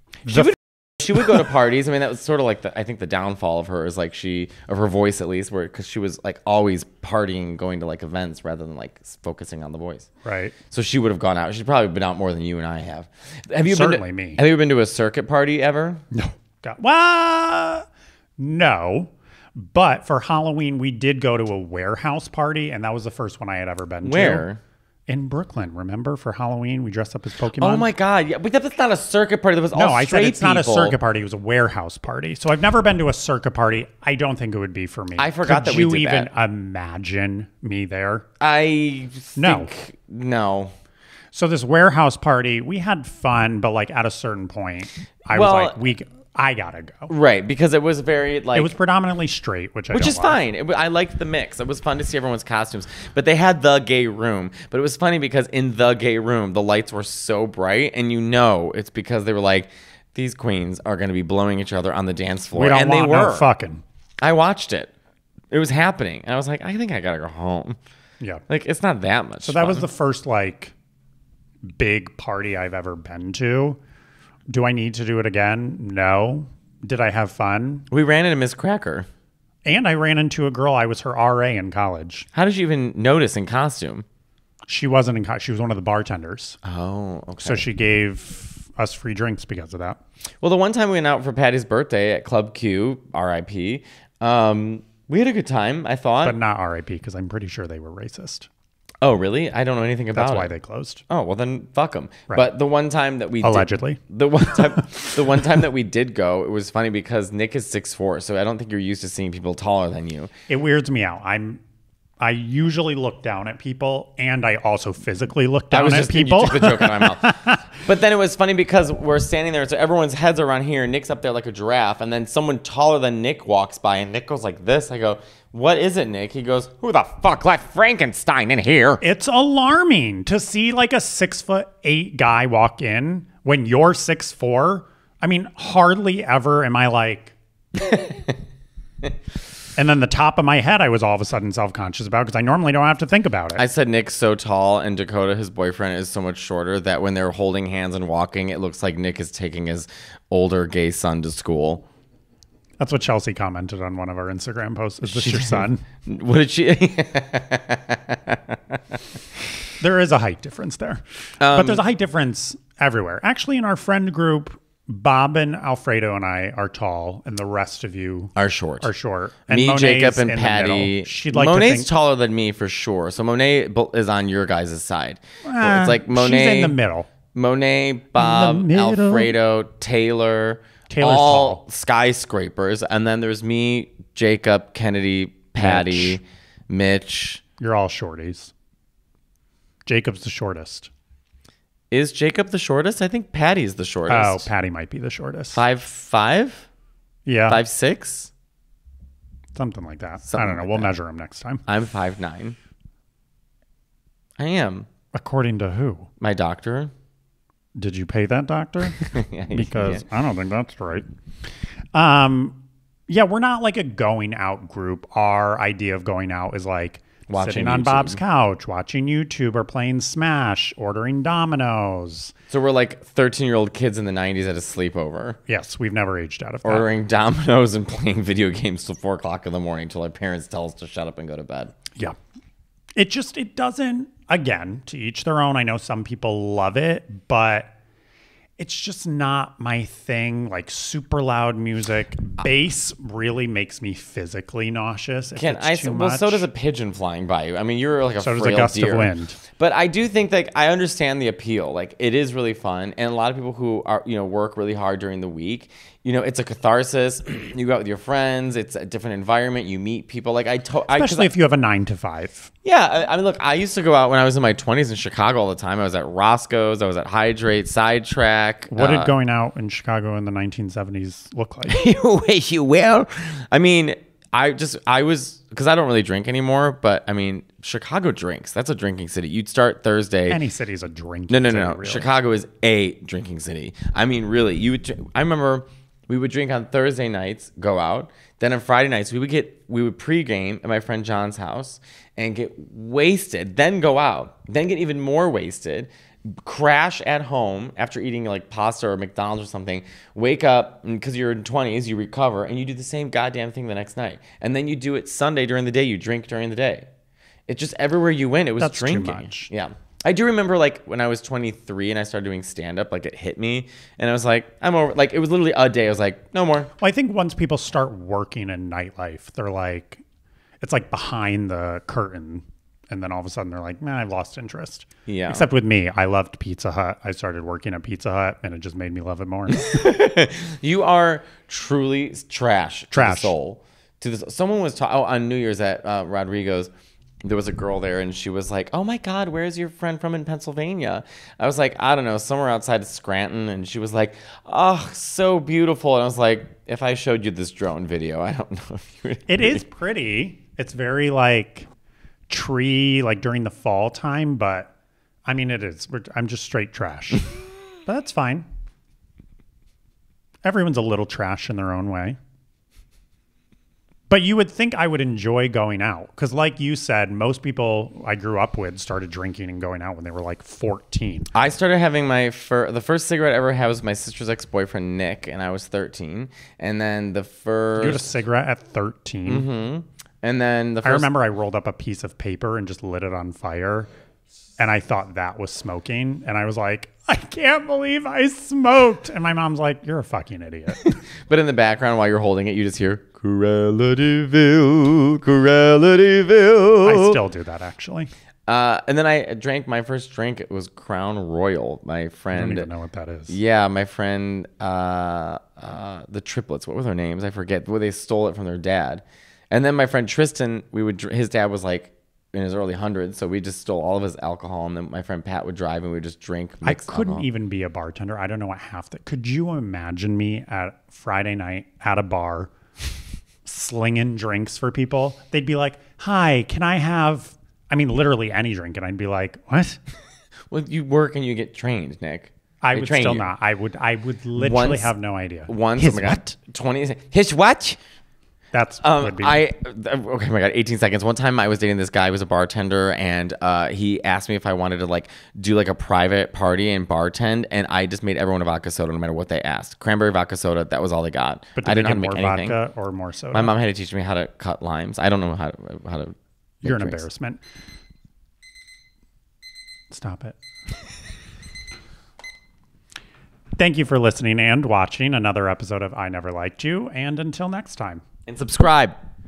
She would she would go to parties. I mean, that was sort of like the I think the downfall of her is like she of her voice at least, where because she was like always partying, going to like events rather than like focusing on the voice. right. So she would have gone out. She's probably been out more than you and I have. Have you Certainly been to, me. Have you been to a circuit party ever? No. God. Well, no. But for Halloween, we did go to a warehouse party, and that was the first one I had ever been to. Where? In Brooklyn. Remember for Halloween, we dressed up as Pokemon? Oh my god! Yeah, but that's not a circuit party. That was all No, I said it's not a people. circuit party. It was a warehouse party. So I've never been to a circuit party. I don't think it would be for me. I forgot Could that we you even that. imagine me there? I No. no. So this warehouse party, we had fun, but like at a certain point, I Well- was like, we, I gotta go. Right, because it was very like It was predominantly straight, which I which is like. fine. It, I liked the mix. It was fun to see everyone's costumes. But they had the gay room. But it was funny because in the gay room, the lights were so bright, and you know it's because they were like, these queens are going to be blowing each other on the dance floor, and they were. no fucking. I watched it. It was happening, and I was like, I think I gotta go home. Yeah. Like it's not that much. So that was the first like big party I've ever been to. Do I need to do it again? No. Did I have fun? we ran into Miss Cracker. And I ran into a girl. I was her RA in college. How did you even notice in costume? She wasn't in college. She was one of the bartenders. Oh, okay. So she gave us free drinks because of that. Well, the one time we went out for Patty's birthday at Club Q, RIP, um, we had a good time, I thought. But not RIP because I'm pretty sure they were racist. Oh, really? I don't know anything about That's why it. they closed. Oh, well then fuck them. But the one time that we did- Allegedly. the one time the one time that we did go, it was funny because Nick is 6'4", so I don't think you're used to seeing people taller than you. It weirds me out. I'm I usually look down at people and I also physically look I down was at just people. you took the joke out of my mouth. But then it was funny because we're standing there, so everyone's heads are around here. Nick's up there like a giraffe, and then someone taller than Nick walks by, and Nick goes like this. I go, "What is it, Nick?" He goes, "Who the fuck let Frankenstein in here?" it's alarming to see like a six foot eight guy walk in when you're six four. I mean, hardly ever am I like, And then the top of my head, I was all of a sudden self conscious about because I normally don't have to think about it. I said Nick's so tall, and Dakota, his boyfriend, is so much shorter that when they're holding hands and walking, it looks like Nick is taking his older gay son to school. That's what Chelsea commented on one of our Instagram posts. Is this your son? What did she? There is a height difference there, but um, there's a height difference everywhere. Actually, in our friend group, Bob and Alfredo and I are tall, and the rest of you are short. are short. And me, Monet's Jacob, and Patty. She'd like Monet's think taller than me for sure. So Monet is on your guys' side. Well, uh, it's like Monet She's in the middle. Monet, Bob, middle. Alfredo, Taylor, Taylor's all tall. skyscrapers, and then there's me, Jacob, Kennedy, Patty, Mitch. You're all shorties. Jacob's the shortest. Is Jacob the shortest? I think Patty's the shortest. Oh. Patty might be the shortest. five five, yeah, five six. something like that. I don't know. like we'll that. measure him next time. I'm five nine. I am According to who? my doctor. Did you pay that doctor? Yeah, because yeah. I don't think that's right. Um, yeah, we're not like a going out group. Our idea of going out is like Watching sitting on YouTube. Bob's couch, watching YouTube, or playing Smash, ordering Domino's. So we're like 13 year old kids in the 90s at a sleepover, Yes, we've never aged out of that. ordering Domino's and playing video games till four o'clock in the morning till our parents tell us to shut up and go to bed. Yeah. It just it doesn't again, to each their own. I know some people love it, but it's just not my thing. Like super loud music, uh, bass really makes me physically nauseous. if Can it's I? Well, so does a pigeon flying by you. I mean, you're like a So does a frail gust of wind. But I do think that I understand the appeal. Like it is really fun, and a lot of people who are you know work really hard during the week. You know, it's a catharsis. you go out with your friends. It's a different environment. You meet people. Like I, to- I 'cause especially if you have a nine to five. Yeah, I, I mean, look, I used to go out when I was in my 20s in Chicago all the time. I was at Roscoe's, I was at Hydrate, Sidetrack. What uh, did going out in Chicago in the 1970s look like? You will? I mean, I just, I was, because I don't really drink anymore, but I mean, Chicago drinks. That's a drinking city. You'd start Thursday. Any city's a drinking. No, no, city, no, no. really. Chicago is a drinking city. I mean, really, you would. I remember we would drink on Thursday nights, go out. Then on Friday nights, we would get we would pregame at my friend John's house and get wasted. Then go out. Then get even more wasted. Crash at home after eating like pasta or McDonald's or something. Wake up because you're in 20s, you recover, and you do the same goddamn thing the next night. And then you do it Sunday during the day. You drink during the day. It's just everywhere you went, it was That's drinking. Yeah. I do remember like when I was 23 and I started doing stand up, like it hit me and I was like, I'm over. Like it was literally a day. I was like, no more. Well, I think once people start working in nightlife, they're like, it's like behind the curtain. And then all of a sudden they're like, man, I've lost interest. Yeah. Except with me, I loved Pizza Hut. I started working at Pizza Hut and it just made me love it more. You are truly trash. To Trash. soul. To someone was talking oh, on New Year's at uh, Rodrigo's. There was a girl there, and she was like, "Oh my God, where's your friend from in Pennsylvania?" I was like, "I don't know, somewhere outside of Scranton." And she was like, "Oh, so beautiful." And I was like, "If I showed you this drone video, I don't know if you would." it is pretty. It's very like tree, like during the fall time, but I mean, it is. We're, I'm just straight trash. but that's fine. Everyone's a little trash in their own way. But you would think I would enjoy going out because, like you said, most people I grew up with started drinking and going out when they were like 14. I started having my fir- the first cigarette I ever had was my sister's ex boyfriend Nick, and I was 13. And then the You had a first, cigarette at 13. Mm-hmm. and then the first, I remember I rolled up a piece of paper and just lit it on fire. And I thought that was smoking. And I was like, I can't believe I smoked. And my mom's like, You're a fucking idiot. But in the background, while you're holding it, you just hear Corralityville, Corralityville. I still do that actually. Uh, and then I drank my first drink. It was Crown Royal. My friend. I don't friend. even know what that is. Yeah, my friend, uh, uh, the triplets. What were their names? I forget. Well, they stole it from their dad. And then my friend Tristan, we would. His dad was like in his early hundreds, so we just stole all of his alcohol. And then my friend Pat would drive, and we would just drink. I mixed couldn't alcohol. even be a bartender. I don't know what half that. Could you imagine me at Friday night at a bar slinging drinks for people? They'd be like, Hi, can I have, I mean, literally any drink. And I'd be like, What? Well, you work and you get trained, Nick. I They would still you. not. I would, I would literally Once- have no idea. Once, His oh my God, what? twenty. His what? That's Um, would be. I okay, my god, 18 seconds. One time I was dating this guy, who was a bartender, and uh, he asked me if I wanted to like do like a private party and bartend, and I just made everyone a vodka soda no matter what they asked. Cranberry vodka soda, that was all they got. but I did didn't they know how to make more anything. vodka or more soda? My mom had to teach me how to cut limes. I don't know how to how to. You're an drinks. embarrassment. Stop it. Thank you for listening and watching another episode of I Never Liked You. And until next time, And subscribe.